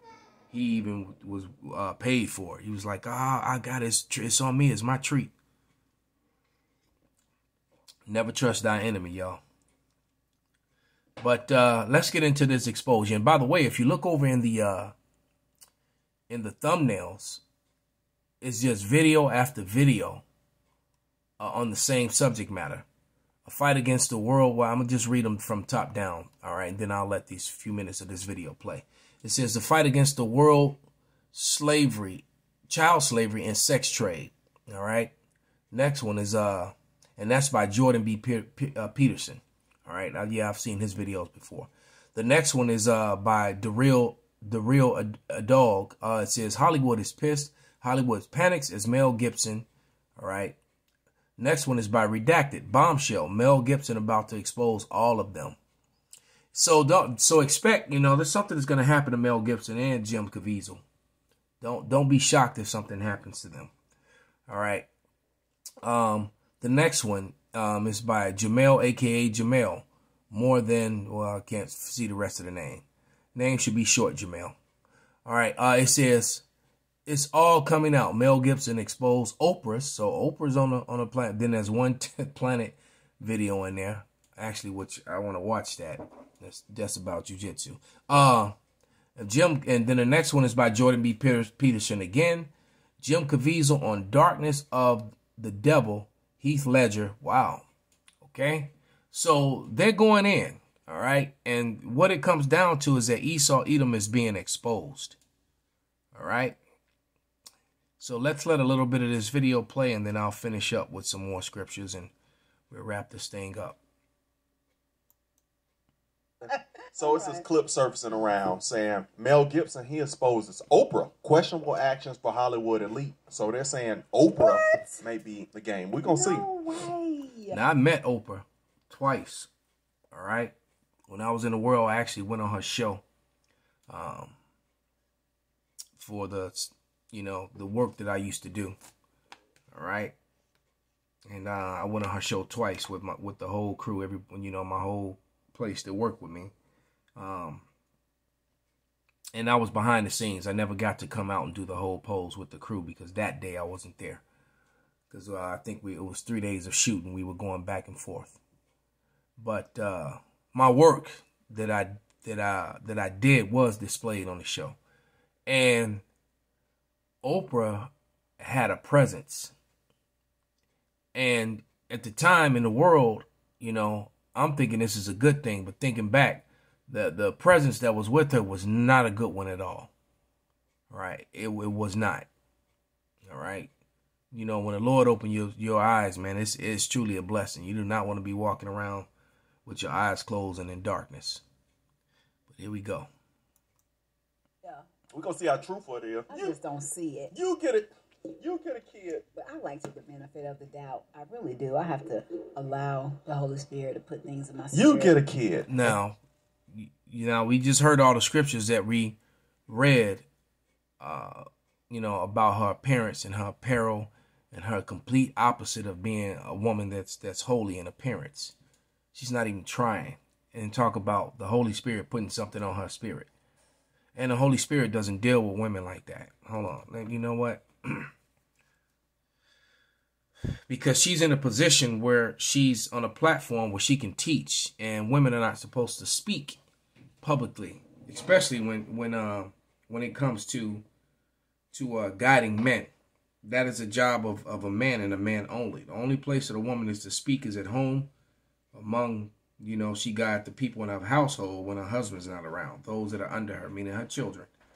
He even was uh, paid for. He was like, "Ah, I got it. It's, it's on me. It's my treat." Never trust thy enemy, y'all. But uh, let's get into this exposure. And by the way, if you look over in the uh, in the thumbnails, it's just video after video uh, on the same subject matter. A fight against the world. Well, I'm gonna just read them from top down. All right, and then I'll let these few minutes of this video play. It says the fight against the world slavery, child slavery, and sex trade. All right. Next one is uh and that's by Jordan B. Uh, Peterson. All right, uh, yeah, I've seen his videos before. The next one is uh by the real the real a, a dog. Uh, it says Hollywood is pissed. Hollywood panics as Mel Gibson. All right. Next one is by Redacted Bombshell. Mel Gibson about to expose all of them. So don't so expect you know there's something that's going to happen to Mel Gibson and Jim Caviezel. Don't don't be shocked if something happens to them. All right. Um, the next one um, is by Jamel, aka Jamel. More than well, I can't see the rest of the name. Name should be short, Jamel. All right. Uh, it says it's all coming out. Mel Gibson exposed Oprah. So Oprah's on a on a planet. Then there's one planet video in there. Actually, which I want to watch that. That's that's about jujitsu. Uh Jim, and then the next one is by Jordan B. Peterson again. Jim Caviezel on Darkness of the Devil. Heath Ledger. Wow. Okay. So they're going in. All right. And what it comes down to is that Esau Edom is being exposed. All right. So let's let a little bit of this video play and then I'll finish up with some more scriptures and we'll wrap this thing up. So it's this clip surfacing around saying Mel Gibson he exposes Oprah questionable actions for Hollywood elite. So they're saying Oprah What? may be the game. We're gonna see. Way. Now I met Oprah twice. All right. When I was in the world, I actually went on her show. Um for the you know, the work that I used to do. All right. And uh, I went on her show twice with my with the whole crew, every you know, my whole place to work with me. Um, and I was behind the scenes. I never got to come out and do the whole pose with the crew because that day I wasn't there. Because uh, I think we it was three days of shooting. We were going back and forth. But uh, my work that I that I that I did was displayed on the show, and Oprah had a presence. And at the time in the world, you know, I'm thinking this is a good thing, but thinking back, the the presence that was with her was not a good one at all. Right? It it was not. All right. You know, when the Lord opened your your eyes, man, it's it's truly a blessing. You do not want to be walking around with your eyes closed and in darkness. But here we go. Yeah. We're gonna see how truthful it is. I You just don't see it. you get it. You get a kid. But I like to the benefit of the doubt. I really do. I have to allow the Holy Spirit to put things in my spirit. You get a kid. Now, you know, we just heard all the scriptures that we read, uh, you know, about her appearance and her apparel and her complete opposite of being a woman that's that's holy in appearance. She's not even trying. And talk about the Holy Spirit putting something on her spirit. And the Holy Spirit doesn't deal with women like that. Hold on. Like, You know what? because she's in a position where she's on a platform where she can teach and women are not supposed to speak publicly especially when when uh when it comes to to uh guiding men. That is a job of of a man and a man only. The only place that a woman is to speak is at home among you know she got the people in her household when her husband's not around those that are under her meaning her children.